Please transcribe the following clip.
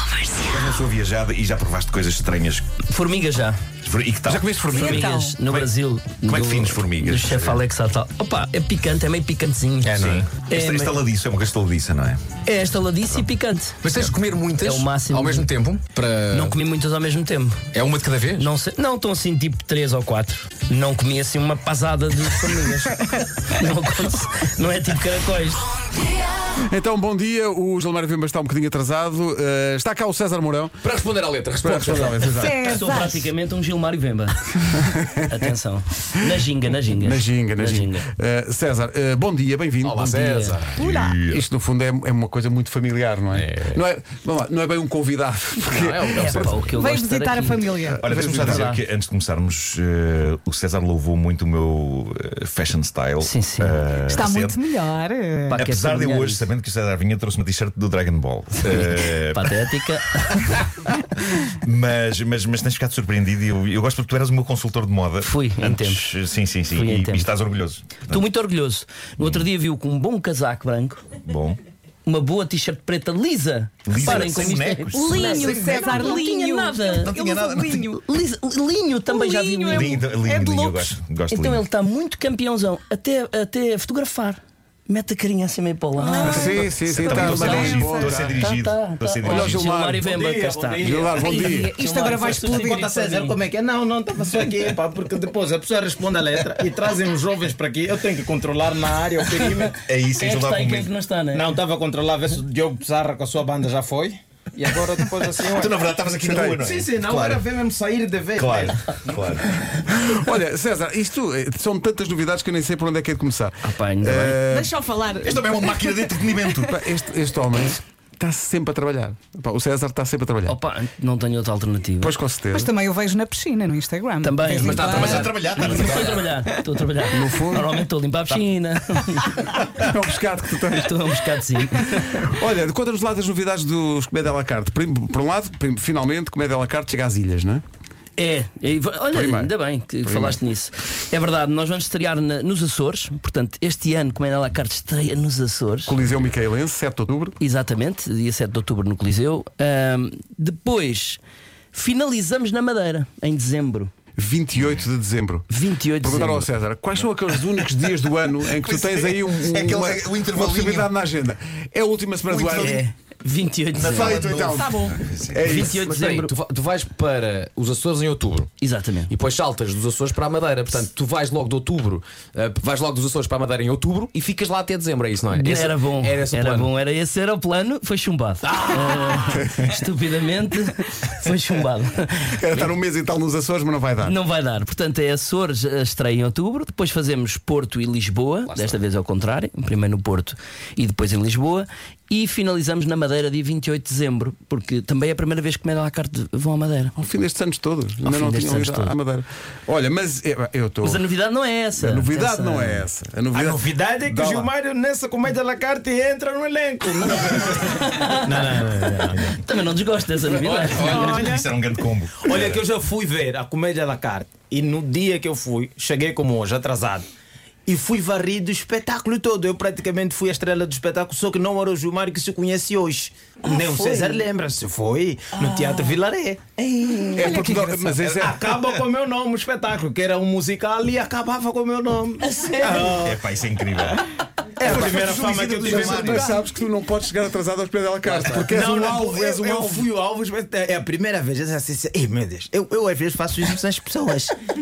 Estás na sua viajada e já provaste coisas estranhas. Formiga já. E que tal? Ah, Já comeste formiga? Então. Formigas no Como é- Brasil. como é que do- defines formigas? Do chefe Alex Atal. Opa, é picante, é meio picantezinho. É, não é? Sim. É, Esta, Ah. mas- esta ladiça é uma coisa estaladiça, não é? é estaladiço e picante. Mas tens de comer muitas É o máximo. ao mesmo tempo? Para... Não comi muitas ao mesmo tempo. É uma de cada vez? Não sei, não estão assim tipo 3 ou 4. Não comi assim uma pasada de formigas. não, aconte- não é tipo caracóis. Então, bom dia. O Gilmar Vimba está um bocadinho atrasado. Eh, está cá o César Mourão. Para responder à letra, Espera, responde. espera, espera, espera. É Sou praticamente um Gilmário Vemba. Atenção. Na ginga, na ginga. Na ginga, na ginga. ginga. Eh, César, eh, bom dia, bem-vindo. Olá, Bom dia. César. Isto, no fundo, é, é uma coisa muito familiar, não é? É. Não, é vamos lá, não é bem um convidado. porque- Não, é o- é o É, pá, César. o que eu Vem gosto de estar visitar a aqui. família. Olha, deixa-me só vamos dizer lá. que antes de começarmos, eh, o César louvou muito o meu eh, fashion style. Sim, sim. eh, Está recente. muito melhor. Pá, que é Apesar de eu familiar hoje, isso. sabendo que o César vinha, trouxe uma t-shirt do Dragon Ball. Eh, Patética. mas, mas, mas tens ficado surpreendido e eu, eu gosto porque tu eras o meu consultor de moda. Fui, em antes. Sim, sim, sim. Fui, em E, e tempo. estás orgulhoso. Estou muito orgulhoso. No outro dia viu com um bom casaco branco, Bom. uma boa t-shirt preta lisa. Lisa, Reparem sem como isto é- bonecos. Linho, César, Não, não tinha linho. nada. Não Ele tinha usa nada, não tinha- linho. Lisa- Linho também já viu. Linho é Linho. Lindo, lindo, é de lindo. Eu loucos. gosto, gosto Então lindo. ele está muito campeãozão, até, até fotografar. Mete a carinha assim meio para o lado. Ah, Sim, sim, sim. Tá Está muito bem. dirigido, Estou é a ser dirigido. Tá, tá, Estou a ser dirigido. tá. Olha o Gilmar. e vem cá está. Gilmar, bom dia. Isto agora vai explodir. Conta César como é que é? Não, não, estava só aqui, pá, porque depois a pessoa responde a letra e trazem os jovens para aqui. Eu tenho que controlar na área o perímetro. É isso, Quem é que isto dá está e quem é comigo. que não está, né? Não, estava a controlar, ver se o Diogo Pizarra com a sua banda já foi. E agora depois assim. ué. Tu, na verdade, estavas aqui na rua, não é? Sim, sim, não claro. era ver mesmo sair de vez. Claro, né? claro. Olha, César, isto eh, são tantas novidades que eu nem sei por onde é que é de começar. Eh, Ah, pá, ainda bem. Deixa eu falar. Isto também é uma máquina de entretenimento. Pá, Este, este homem está sempre a trabalhar. Pá, o César está sempre a trabalhar. Opa, não tenho outra alternativa. Pois com Mas certeza. também eu vejo na piscina, no Instagram. Também. Vez em Mas está Ah, quando. é Mas a trabalhar, tá? Mas estou a trabalhar, estou a trabalhar. Normalmente estou a limpar a tá piscina, É o pescado que tu tens. estou a um buscar de si. Olha, conta-nos lá das novidades dos Comédia à la carte. Prim- Por um lado, prim- finalmente, Comédia à la carte chega às ilhas, não é? É, é, olha, Primeiro. ainda bem que falaste nisso. É verdade, nós vamos estrear na- nos Açores, portanto, este ano, como é na carta, estreia nos Açores. Coliseu Micaelense, 7 de outubro. Exatamente, dia 7 de outubro no Coliseu. Ahm, depois, finalizamos na Madeira, em dezembro. 28 de dezembro. 28 de Perguntaram ao dezembro. César quais são aqueles únicos dias do ano em que tu Pois tens é, aí um, um, é aquele- uma, o uma intervalinho. possibilidade na agenda. É a última semana do ano. É, 28 de dezembro. Feito, então. Tá bom. É isso. 28 de Mas peraí, dezembro. tu, va- tu vais para os Açores em outubro e Exatamente. depois saltas dos Açores para a Madeira. Portanto, tu vais logo de outubro, eh, vais logo dos Açores para a Madeira em outubro e ficas lá até dezembro, é isso, não é? Esse- era bom, Era, esse o plano. bom, era esse era o plano, foi chumbado. Ah, estupidamente, foi chumbado. Era estar um mês e tal nos Açores, mas não vai dar. Não vai dar. Portanto, é Açores a estreia em outubro. Depois fazemos Porto e Lisboa. Desta vez ao contrário. Primeiro no Porto e depois em Lisboa. E finalizamos na Madeira, dia 28 de dezembro. Porque também é a primeira vez que Comédia à la carte vão à Madeira. Ao fim destes anos todos. Ainda fim não destes tinham anos ido à- todos. à Madeira. Olha, mas eh, eu estou. Mas a novidade não é essa. A novidade Essa- não é essa. A A novidade, novidade é que Dá o lá. Gilmário nessa comédia la carte entra no elenco. Também não desgosto dessa novidade. Olha, Isso era um grande combo. Olha que eu já fui ver a comédia la carte e no dia que eu fui, cheguei como hoje, atrasado. E fui varrido o espetáculo todo. Eu praticamente fui a estrela do espetáculo, só que não era o Gilmar que se conhece hoje. Nem o César lembra-se. Foi no Teatro Vilaré. é porque não- mas esse é, Acaba com o meu nome o espetáculo, que era um musical e acabava com o meu nome. Ah, É pá, isso é incrível. É a primeira fama que eu tive. em mas, é mas sabes que tu não podes chegar atrasado aos pés dela casa, porque és Não, um não, alvo, eu, és um eu alvo. fui o alvo, mas é a primeira vez. Eu disse assim, assim, Ei, meu Deus, eu, eu às vezes faço isso às pessoas.